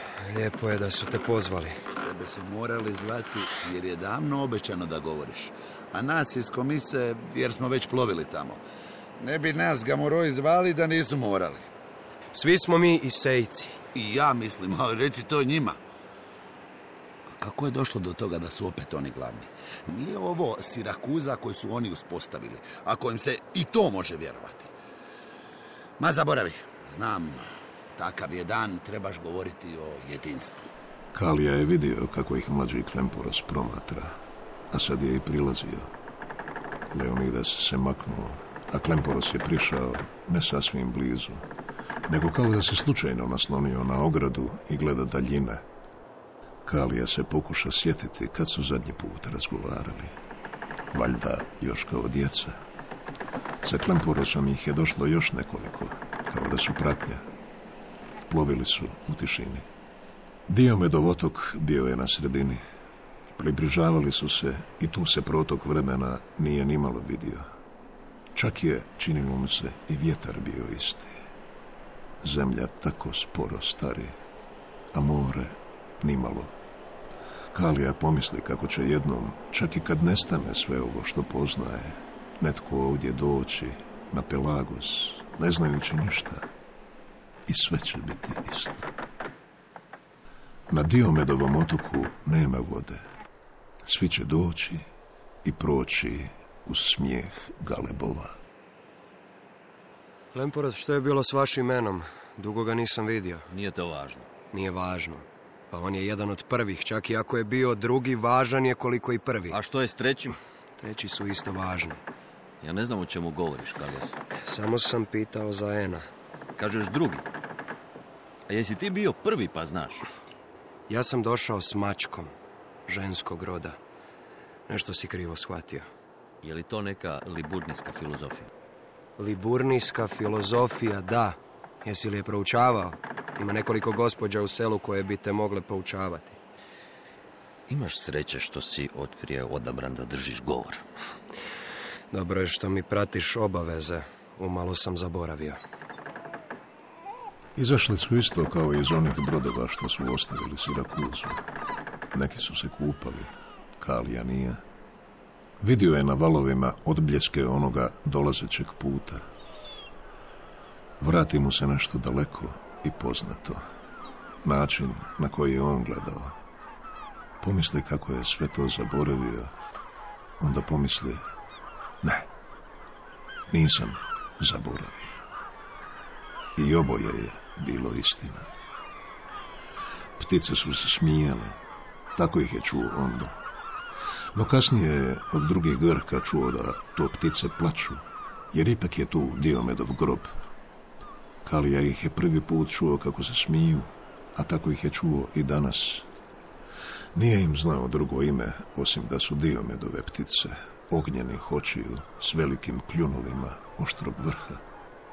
Lijepo je da su te pozvali. Tebe su morali zvati jer je davno obećano da govoriš. A nas iz komise jer smo već plovili tamo. Ne bi nas gamoroji zvali da nisu morali. Svi smo mi Isejci. i ja mislim, ali reci to njima. Kako je došlo do toga da su opet oni glavni? Nije ovo Sirakuza koju su oni uspostavili, a kojim se i to može vjerovati. Ma zaboravi, znam, takav je dan, trebaš govoriti o jedinstvu. Kalija je vidio kako ih mlađi Klemporos promatra, a sad je i prilazio. Leonidas se maknuo, a Klemporos je prišao ne sasvim blizu, nego kao da se slučajno naslonio na ogradu i gleda daljine. Kalija se pokuša sjetiti kad su zadnji put razgovarali. Valjda još kao djeca. Za Klemporosom ih je došlo još nekoliko, kao da su pratnja. Plovili su u tišini. Diomedov otok bio je na sredini. Približavali su se i tu se protok vremena nije nimalo vidio. Čak je, činilo mu se, i vjetar bio isti. Zemlja tako sporo stari, a more nimalo. Kalija pomisli kako će jednom, čak i kad nestane sve ovo što poznaje, netko ovdje doći na Pelagos, ne znajući ništa, i sve će biti isto. Na Diomedovom otoku nema vode. Svi će doći i proći uz smijeh galebova. Lemporac, što je bilo s vašim imenom? Dugo ga nisam vidio. Nije to važno. Nije važno. Pa on je jedan od prvih, čak i ako je bio drugi, važan je koliko i prvi. A što je s trećim? Treći su isto važni. Ja ne znam o čemu govoriš, Kalias. Samo sam pitao za Ena. Kažeš drugi. A jesi ti bio prvi pa znaš? Ja sam došao s mačkom, ženskog roda. Nešto si krivo shvatio. Je li to neka liburnijska filozofija? Liburnijska filozofija, da. Jesi li je proučavao? Ima nekoliko gospođa u selu koje bi te mogle poučavati. Imaš sreće što si od prije odabran da držiš govor. Dobro je što mi pratiš obaveze. Umalo sam zaboravio. Izašli su isto kao iz onih brodova što su ostavili Sirakuzu. Neki su se kupali, Kalija nije. Vidio je na valovima odbljeske onoga dolazećeg puta. Vrati mu se nešto daleko i poznato. Način na koji je on gledao. Pomisli kako je sve to zaboravio. Onda pomisli, ne, nisam zaboravio. I oboje je bilo istina. Ptice su se smijale, tako ih je čuo onda. No kasnije je od drugih grka čuo da to ptice plaću, jer ipak je tu Diomedov grob. Kalija ih je prvi put čuo kako se smiju, a tako ih je čuo i danas. Nije im znao drugo ime, osim da su Diomedove ptice, ognjenih očiju, s velikim kljunovima oštrog vrha.